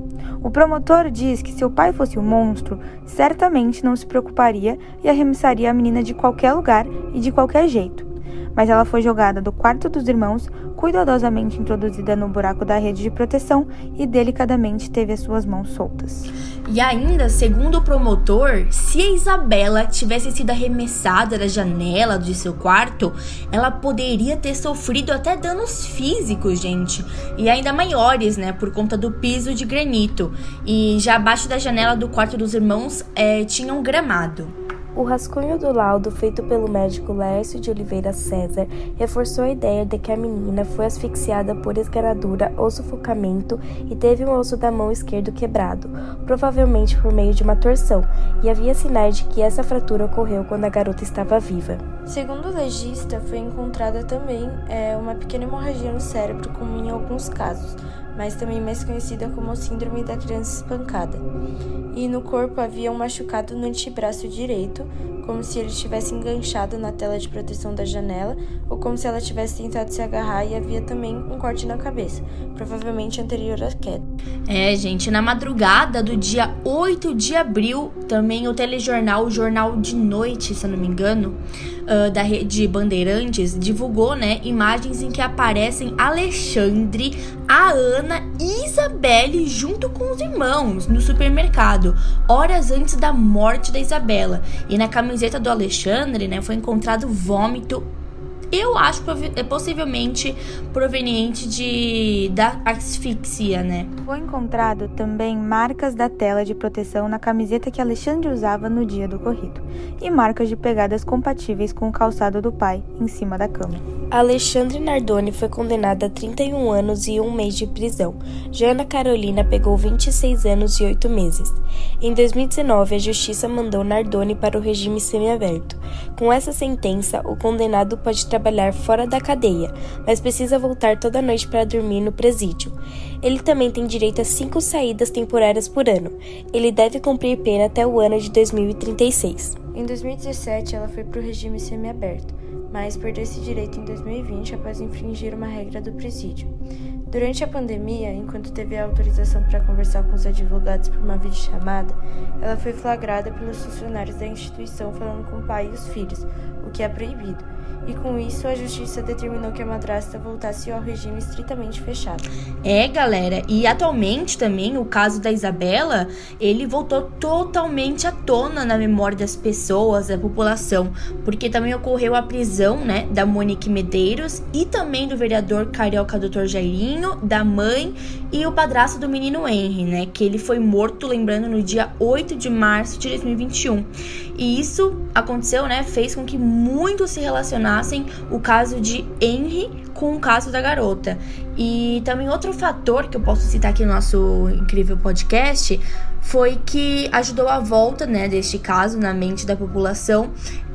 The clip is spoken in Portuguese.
O promotor diz que se o pai fosse um monstro, certamente não se preocuparia e arremessaria a menina de qualquer lugar e de qualquer jeito mas ela foi jogada do quarto dos irmãos, cuidadosamente introduzida no buraco da rede de proteção e delicadamente teve as suas mãos soltas. E ainda, segundo o promotor, se a Isabela tivesse sido arremessada da janela de seu quarto, ela poderia ter sofrido até danos físicos, gente, e ainda maiores, né, por conta do piso de granito. E já abaixo da janela do quarto dos irmãos é, tinha um gramado. O rascunho do laudo feito pelo médico Lércio de Oliveira César reforçou a ideia de que a menina foi asfixiada por esganadura ou sufocamento e teve um osso da mão esquerdo quebrado, provavelmente por meio de uma torção, e havia sinais de que essa fratura ocorreu quando a garota estava viva. Segundo o legista, foi encontrada também é, uma pequena hemorragia no cérebro, como em alguns casos, mas também mais conhecida como Síndrome da Criança Espancada. E no corpo havia um machucado no antebraço direito, como se ele estivesse enganchado na tela de proteção da janela, ou como se ela tivesse tentado se agarrar e havia também um corte na cabeça, provavelmente anterior à queda. É, gente, na madrugada do dia 8 de abril, também o telejornal, o Jornal de Noite, se eu não me engano, uh, da rede Bandeirantes, divulgou, né, imagens em que aparecem Alexandre, a Ana e Isabelle junto com os irmãos no supermercado, horas antes da morte da Isabela. E na camiseta do Alexandre, né, foi encontrado vômito eu acho é possivelmente proveniente de da asfixia, né? Foi encontrado também marcas da tela de proteção na camiseta que Alexandre usava no dia do ocorrido e marcas de pegadas compatíveis com o calçado do pai em cima da cama. Alexandre Nardoni foi condenada a 31 anos e um mês de prisão. Jana Carolina pegou 26 anos e 8 meses. Em 2019, a justiça mandou Nardoni para o regime semiaberto. Com essa sentença, o condenado pode trabalhar fora da cadeia, mas precisa voltar toda noite para dormir no presídio. Ele também tem direito a cinco saídas temporárias por ano. Ele deve cumprir pena até o ano de 2036. Em 2017, ela foi para o regime semiaberto, mas perdeu esse direito em 2020 após infringir uma regra do presídio. Durante a pandemia, enquanto teve a autorização para conversar com os advogados por uma videochamada, ela foi flagrada pelos funcionários da instituição falando com o pai e os filhos, que é proibido e com isso a justiça determinou que a madrasta voltasse ao regime estritamente fechado. É, galera, e atualmente também o caso da Isabela, ele voltou totalmente à tona na memória das pessoas, da população, porque também ocorreu a prisão, né, da Monique Medeiros e também do vereador carioca Dr. Jairinho, da mãe e o padrasto do menino Henry, né, que ele foi morto, lembrando, no dia 8 de março de 2021. E isso aconteceu, né, fez com que muitos se relacionassem relacionassem o caso de Henry com o caso da garota. E também outro fator que eu posso citar aqui no nosso incrível podcast foi que ajudou a volta, né, deste caso na mente da população